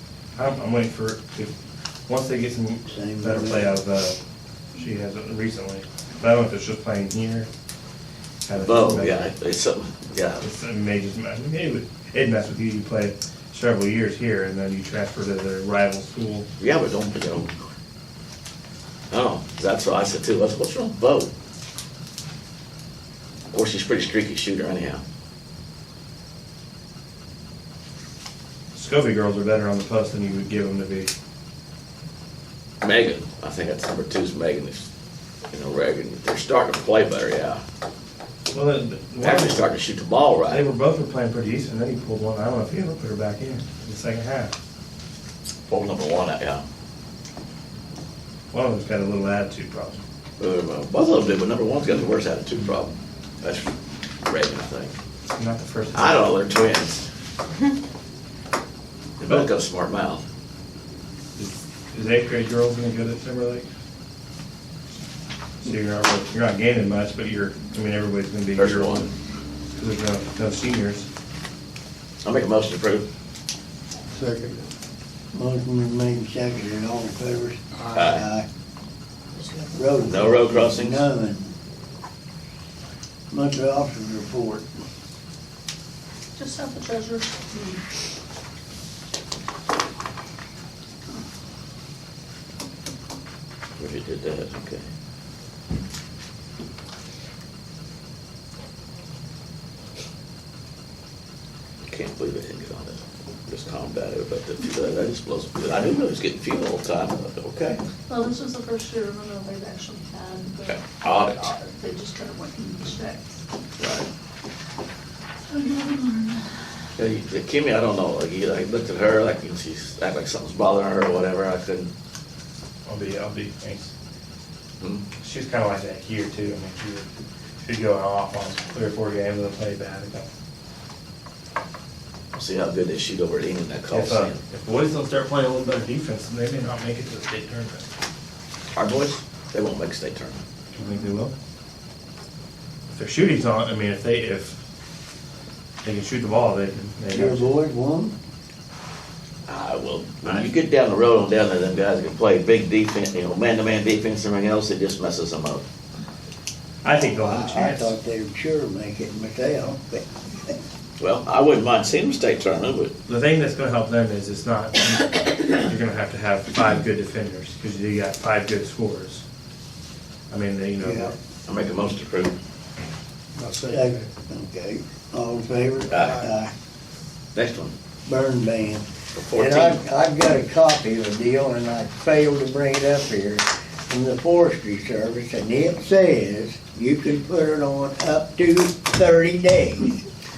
I'm, I'm waiting for, if, once they get some Same better with play that. out of, uh, she has it recently. But I don't know if it's just playing here. how that- Oh, yeah, it's something, yeah, It's, it may just mess, it would, it mess with you, you play several years here and then you transfer to the rival school. yeah, but don't, you know. Oh, that's what I said too, I said, what's wrong with Bo? Of course, she's a pretty streaky shooter anyhow. Scobie girls are better on the post than you would give them to be. Megan, I think that's number two's Megan, is, you know, Reagan, they're starting to play better, yeah. Well, the, the one- They're Actually starting to shoot the ball they right. were both were playing pretty decent, then he pulled one, I don't know if he ever put her back in, in the second half. Ball number one, yeah. One of them's got a little attitude problem. Uh, well, Both of them did, but number one's got the worst attitude problem. That's Reagan, I think. Not the first. I don't know, they're twins. They both got a smart mouth. Is is eighth grade girls gonna go to Timberlake? So you're not, you're not gaining much, but you're, I mean, everybody's gonna be. There's here. one. Cause there's no, no seniors. I'll make a motion to approve. Second. Motion been made and seconded, all in favor? Aye. Road. No road crossings? None. Monthly officer report. Just have the treasurer. We already did that, okay. Can't believe they didn't get on that, just combat it, but the- that just blows, I knew it was getting fuel all the time, but okay. Well, this was the first year, remember, they've actually had the. Okay, audit. They just kind of went and checked. Right. Yeah, you- the Kimmy, I don't know, like, you, I looked at her, like, and she's, act like something's bothering her or whatever, I couldn't, I'll be, I'll be, thanks. hmm, She's kinda like that here too, I mean, she would, she'd go off on three or four games and play bad. and go, see how good they shoot over at Enid, that call If, uh, scene. if boys don't start playing a little better defense, then they may not make it to the state tournament. Our boys, they won't make state tournament. Do you think they will? If their shooting's on, I mean, if they, if they can shoot the ball, they can. they Your got- boy, one, I will, when Ah, you get down the road on down there, them guys can play big defense, you know, man-to-man defense and everything else, it just messes them up. I think they'll I have a I chance. thought they would sure make it, but they don't. Well, I wouldn't mind seeing them state tournament, but The thing that's gonna help them is it's not, you're gonna have to have five good defenders, because you got five good scorers. I mean, they, you know, Yeah. I make a motion to approve. I'll second Second. it. Okay, all in favor? Aye. Next one, Burn ban. for And fourteen. I've, I've got a copy of the deal and I failed to bring it up here from the forestry service and it says you can put it on up to thirty days.